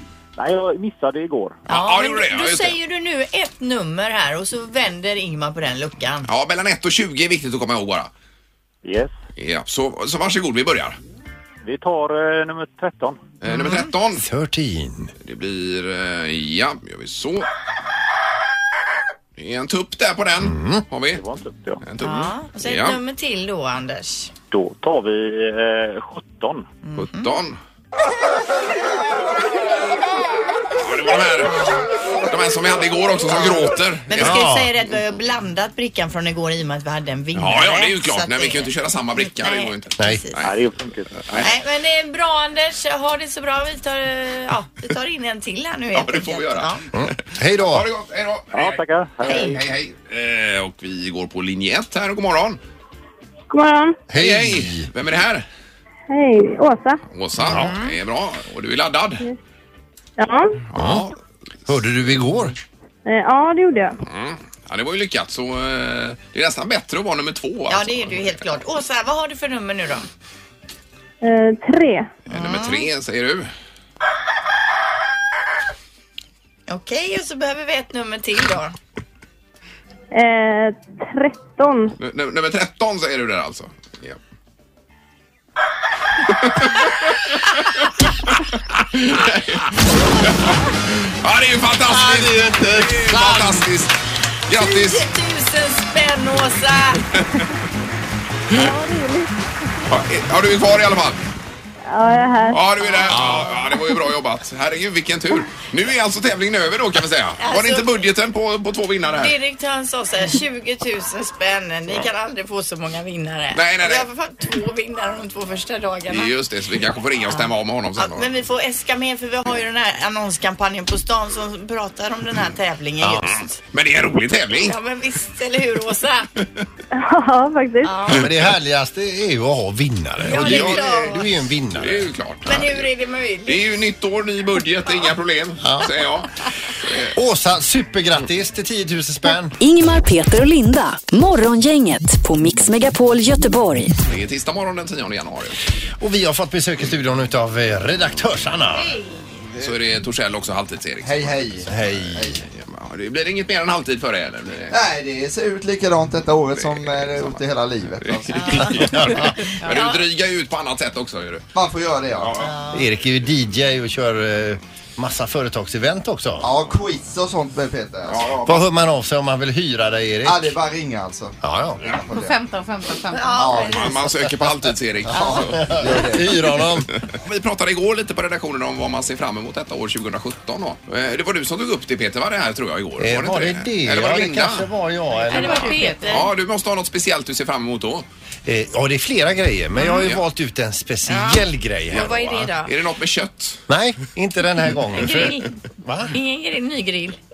Nej, jag missade igår. ja, det men gjorde det. Ja, Då just det. säger du nu ett nummer här och så vänder Ingmar på den luckan. Ja, mellan 1 och 20 är viktigt att komma ihåg bara. Yes. Ja, så, så varsågod, vi börjar. Vi tar eh, nummer 13. Eh, Nummer 13. 13. Det blir... eh, Ja, gör vi så. Det är en tupp där på den. Har vi. Det var inte ja. En tupp. Ja, och så ett Ja. nummer till då Anders. Då tar vi eh, 17. 17. Ja, det var de här, de här som vi hade igår också som gråter. Men vi ska ju Ja. säga det att vi har ju blandat brickan från igår i och med att vi hade en vinnare. Ja, ja, det är ju Så klart. att Nej, vi det- kan ju inte köra samma bricka. Det går ju inte. Nej. precis. Nej, det funkar inte. Nej, men det är bra Anders. Ha det så bra. Vi tar, eh, ja, vi tar in en till här nu Ja, det helt får vi enkelt. göra. Mm. Hej Ha då! det gott. Hej då. Ja, tackar. Hej, hej. hej. Eh, Och vi går på linje 1 här. God morgon. God morgon. Hej! Hej. Vem är det här? Hej, Åsa. Åsa. Ja, det är bra. Och du är laddad? Ja, Ja. Hörde du igår? eh, ja det gjorde jag. Ja, det var ju lyckat. Så eh, det är nästan bättre att vara nummer två. Ja, alltså. det är du helt klart. Åsa, vad har du för nummer nu då? Eh, tre. Eh, Nummer tre säger du. Okej, och så behöver vi ett nummer till då. Eh, tretton. Nu- nu- Nummer 13 säger du där alltså. Ja. Ja, det är ju Nej, fantastiskt! det är ju inte Det är ju fantastiskt! Grattis! 10 000 spänn Åsa! Ja, det är lite. Ja, Har du är kvar i alla fall? Ja, jag är här. Ja, du är där. Ja, ja, det var ju bra jobbat. Herregud, vilken tur. Nu är alltså tävlingen över då kan vi säga. Var det Alltså- inte budgeten på, på två vinnare här? Direktören sa så här, 20 000 spänn, ni kan aldrig få så många vinnare. Nej, nej, nej. Vi har för fan två vinnare de två första dagarna. Just det, så vi kanske får ringa och stämma av med honom Ja, sen då. men vi får äska mer för vi har ju den här annonskampanjen på stan som pratar om den här tävlingen just. Men det är en rolig tävling. Ja men visst, eller hur Åsa? Ja, faktiskt. Men det härligaste är ju att ha vinnare. Ja, och det är du, klart. du är ju en vinnare. Det är ju klart. Men hur är det möjligt? Det är ju nytt år, ny budget, inga problem, säger jag. Åsa, supergrattis till 10 000 spänn. Ingmar, Peter och Linda. Morgongänget på Mix Megapol Göteborg. Det är tisdag morgon den 10 januari. Och vi har fått besök i studion utav eh, redaktörs-Anna. Så är det Torssell också, halvtids-Erik. Hej, hej. Hej. Ja, det blir inget mer än halvtid för dig eller? Blir det- Nej, det ser ut likadant detta året som eh, det har gjort i hela livet. Alltså. Men du drygar ju ut på annat sätt också. Gör du. Man får göra det, ja. Erik är ju DJ och kör eh, massa företagsevent också. Ja, quiz och sånt med Peter. Alltså. Ja, Vad hör man av sig om man vill hyra dig, Erik? det är bara att ringa alltså. Ja, ja. På 15, 15, 15. Ja, Man, man söker på halvtids-Erik. Hyra honom. Vi pratade igår lite på redaktionen om vad man ser fram emot detta år 2017. Då. Eh, Det var du som tog upp det Peter, var det här tror jag igår? Eh, inte Var det det? Eller var det Ja, det Linda? kanske var jag. Nej, det Eller... var Peter. Ja, du måste ha något speciellt du ser fram emot då. Eh, Ja, det är flera grejer, men jag har ju ja. valt ut en speciell grej här. Och va? vad är det då? Är det något med kött? Nej, inte den här gången. För... Grill. Va? Ingen grill, ny grill.